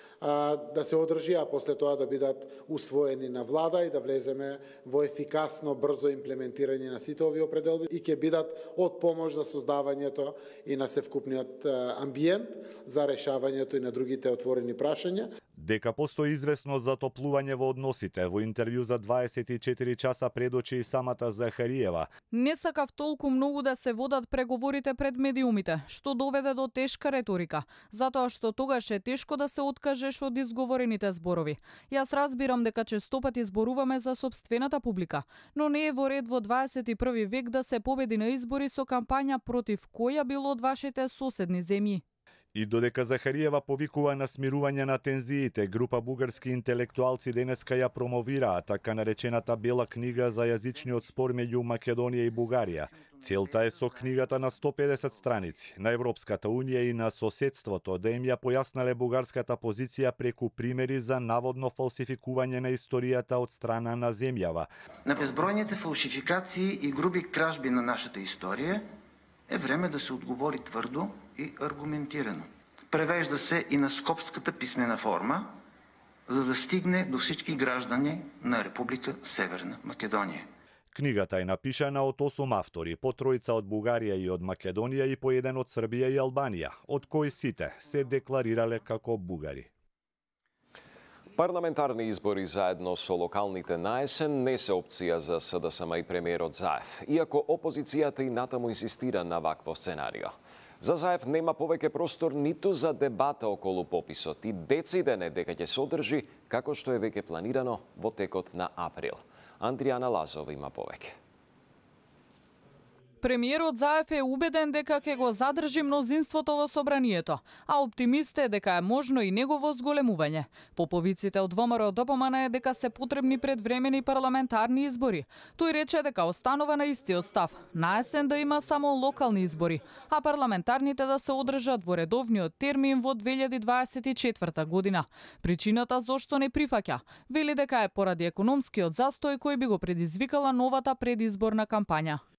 да се одржи, а после тоа да бидат усвоени на влада и да влеземе во ефикасно, брзо имплементирање на сите овие определби и ќе бидат од помош за создавањето и на севкупниот амбиент за решавањето и на другите отворени прашања. Дека постои известно затоплување во односите, во интервју за 24 часа предочи и самата Захариева. Не сакав толку многу да се водат преговорите пред медиумите, што доведе до тешка реторика, затоа што тогаш е тешко да се откажеш од изговорените зборови. Јас разбирам дека честопати зборуваме за собствената публика, но не е во ред во 21 век да се победи на избори со кампања против која било од вашите соседни земји. И додека Захариева повикува на смирување на тензиите, група бугарски интелектуалци денеска ја промовираа така наречената бела книга за јазичниот спор меѓу Македонија и Бугарија. Целта е со книгата на 150 страници на Европската унија и на соседството да им ја појаснале бугарската позиција преку примери за наводно фалсификување на историјата од страна на земјава. На безбројните фалшификации и груби кражби на нашата историја е време да се одговори тврдо и аргументирано. Превежда се и на скопската писмена форма, за да стигне до всички граждани на Република Северна Македонија. Книгата е напишана од 8 автори, по тројца од Бугарија и од Македонија и по еден од Србија и Албанија, од кои сите се декларирале како бугари. Парламентарни избори заедно со локалните наесен не се опција за СДСМ и премиерот Заев, иако опозицијата и натаму инсистира на вакво сценарио. За Заев нема повеќе простор ниту за дебата околу пописот и дециден е дека ќе се одржи како што е веќе планирано во текот на април. Андријана Лазова има повеќе. Премиерот Заев е убеден дека ќе го задржи мнозинството во собранието, а оптимист е дека е можно и негово зголемување. Поповиците од ВМРО допомана е дека се потребни предвремени парламентарни избори. Тој рече дека останува на истиот став. На есен да има само локални избори, а парламентарните да се одржат во редовниот термин во 2024 година. Причината зошто не прифаќа, вели дека е поради економскиот застој кој би го предизвикала новата предизборна кампања.